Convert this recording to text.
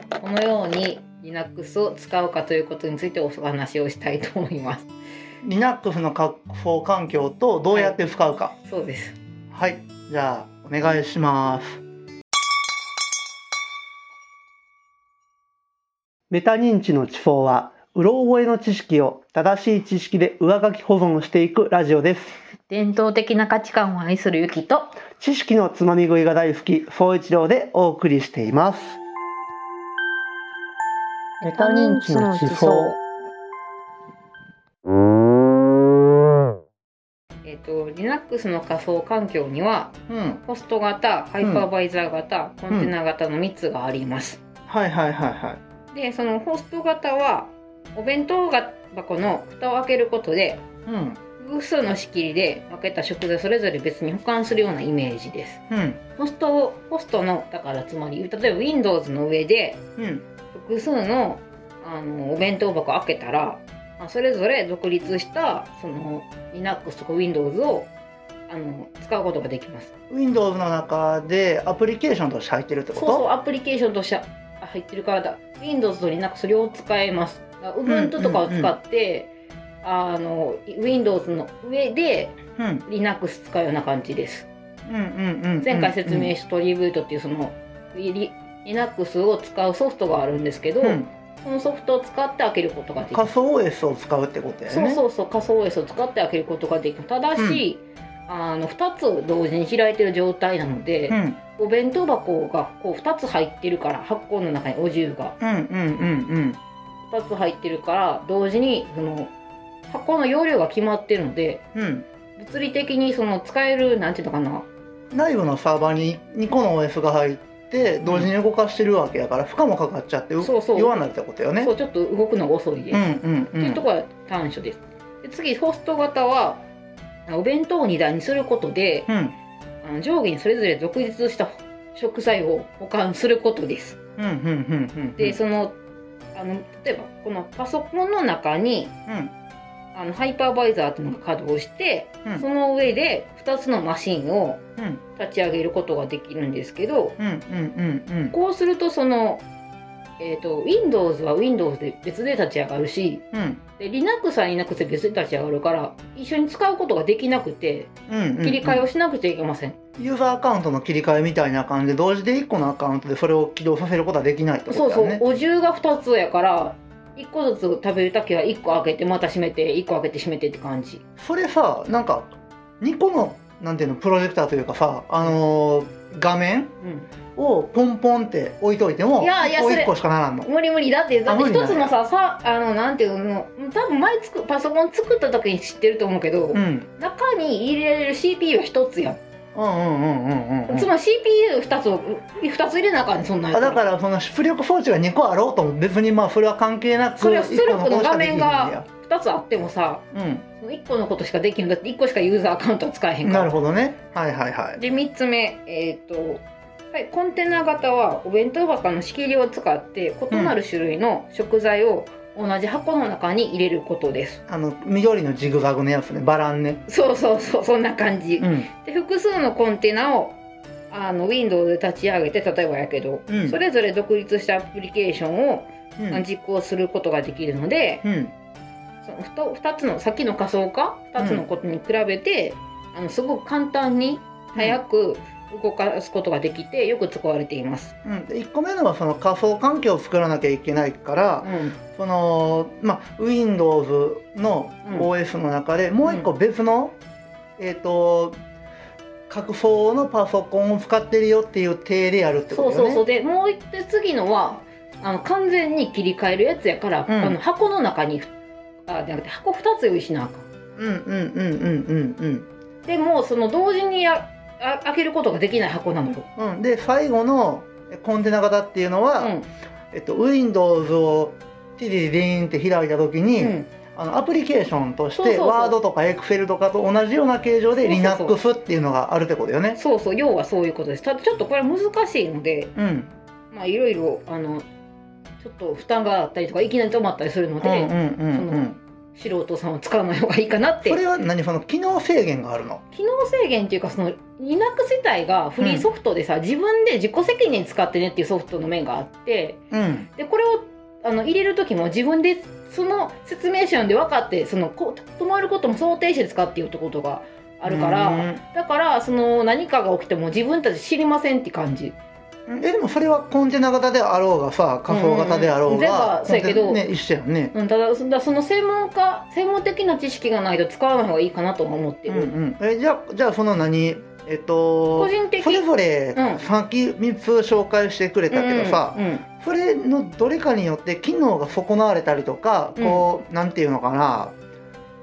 このように Linux を使うかということについてお話をしたいと思います。 Linux の確保環境とどうやって使うか。そうです。はい。じゃあお願いします。メタ認知の地方は、うろ覚えの知識を正しい知識で上書き保存していくラジオです。伝統的な価値観を愛するゆきと、知識のつまみ食いが大好き、総一郎でお送りしています。メタ認知の地方。えっ、と Linux の仮想環境にはうん。ホスト型、ハイパーバイザー型、コンテナ型の3つがあります。はいはいはいはい。で、そのホスト型はお弁当箱の蓋を開けることでうん。複数の仕切りで分けた食材をそれぞれ別に保管するようなイメージですうん。ホストをホストのだからつまり例えば Windows の上でうん。複数のあのお弁当箱を開けたらまあそれぞれ独立したその Linux とか Windows をあの使うことができます Windows の中でアプリケーションとして入ってるってこそとうそうアプリケーションとしてあ入ってるからだ Windows と Linux 両使えますだから Ubuntu とかを使って、あの Windows の上でうん、うん Linux 使うような感じですうんうんうん前回説明したトリビュートっていうそのリリ Linux を使うソフトがあるんですけど、うん、そのソフトを使って開けることができる仮想 OS を使うってことだよそうねうそうそう仮想 OS を使って開けることができるただし、あの2つを同時に開いてる状態なので、んお弁当箱がこう2つ入ってるから発酵の中にお重がうんうんうん2つ入ってるから同時にその箱の容量が決まってるのでうんうん物理的にその使えるなんていうのかな内部のサーバーに2個の OS が入って同時に動かしてるわけだから負荷もかかっちゃってそうそう弱になるってことよねそうちょっと動くのが遅いです。うんうんうっていうんところが短所です。で次ホスト型はお弁当を荷台にすることでうんあの上下にそれぞれ独立した食材を保管することです。うんうんうんうんでそのあの例えばこのパソコンの中にうんあのハイパーバイザーというのが稼働して、うんその上で2つのマシンをうん立ち上げることができるんですけどうんうんうんうんこうするとその、えー、と Windows は Windows で別で立ち上がるしうんで Linux は Linux で別に立ち上がるから一緒に使うことができなくてうんうん切り替えをしなくちゃいけません、ユーザーアカウントの切り替えみたいな感じで同時で1個のアカウントでそれを起動させることはできないってこそとうだそようねお重が2つやから1個ずつ食べるときは1個開けてまた閉めて1個開けて閉めてって感じそれさなんか2個のなんていうのプロジェクターというかさあのー画面うんをポンポンって置いといてもいやいや1個それ1個しかならんの無理無理だってだって無理1だねつのささあのなんていうの多分前つくパソコン作った時に知ってると思うけど、うん中に入れられる CPU は1つやん、うんうんうんうんうんつまり CPU2 つを2つ入れなあかんねんそんなんやあっただからその出力装置が2個あろうとも別にまあそれは関係なくそれは出力の一個方しかできひんねや2つあってもさその1個のことしかできんだって1個しかユーザーアカウントは使えへうんんかならるほどねはいはいはいで3つ目えっ、とはい、コンテナ型はお弁当箱の仕切りを使って異なる種類の食材を同じ箱の中に入れることです、あの緑のジグザグのやつねバランねそうそうそうそんな感じ、うんで複数のコンテナをあの Windows で立ち上げて例えばやけど、うんそれぞれ独立したアプリケーションをうんあの実行することができるので、うんその 2, つのさっきの仮想化2つのことに比べて、あのすごく簡単に早く動かすことができてよく使われています。うん、で1個目のはその仮想環境を作らなきゃいけないから、うんそのまあ Windows のうん OS の中でもう一個別の、えっ、と各層のパソコンを使ってるよっていう体でやるってそこうとそうそようね。でもう一手次のはあの完全に切り替えるやつやから、うんあの箱の中にあじゃなくて箱2つ用意しなあかんうんうんうんうんうんでもその同時にやあ開けることができない箱なのよ、うんうん。で最後のコンテナ型っていうのは、うえっと Windows をティリリーンって開いた時に、んうん、あのアプリケーションとしそうそうてそう Word とか Excel とかと同じような形状そでうそうそう Linux っていうのがあるってことよね。そうそう要はそういうことですただちょっとこれ難しいのでうん。まあいろいろあのちょっと負担があったりとかいきなり止まったりするのうんで、うんうんうん。素人さんを使わない方がいいかなってそれは何その機能制限があるの機能制限っていうかその Linux 自体がフリーソフトでさ、自分で自己責任使ってねっていうソフトの面があってうんでこれをあの入れる時も自分でその説明書読んで分かってそのこ止まることも想定して使っていうってことがあるから、だからその何かが起きても自分たち知りませんって感じうんえでもそれはコンテナ型であろうがさ仮想型であろうが、うん全部そうやけどコンテナね、一緒やんね、うん、ただそだその専門家専門的な知識がないと使わない方がいいかなとは思ってうんる、うん、えじゃあじゃあその何えっと個人的それぞれうん先3つ紹介してくれたけどさ、うんうんそれのどれかによって機能が損なわれたりとか、うんこうなんていうのかな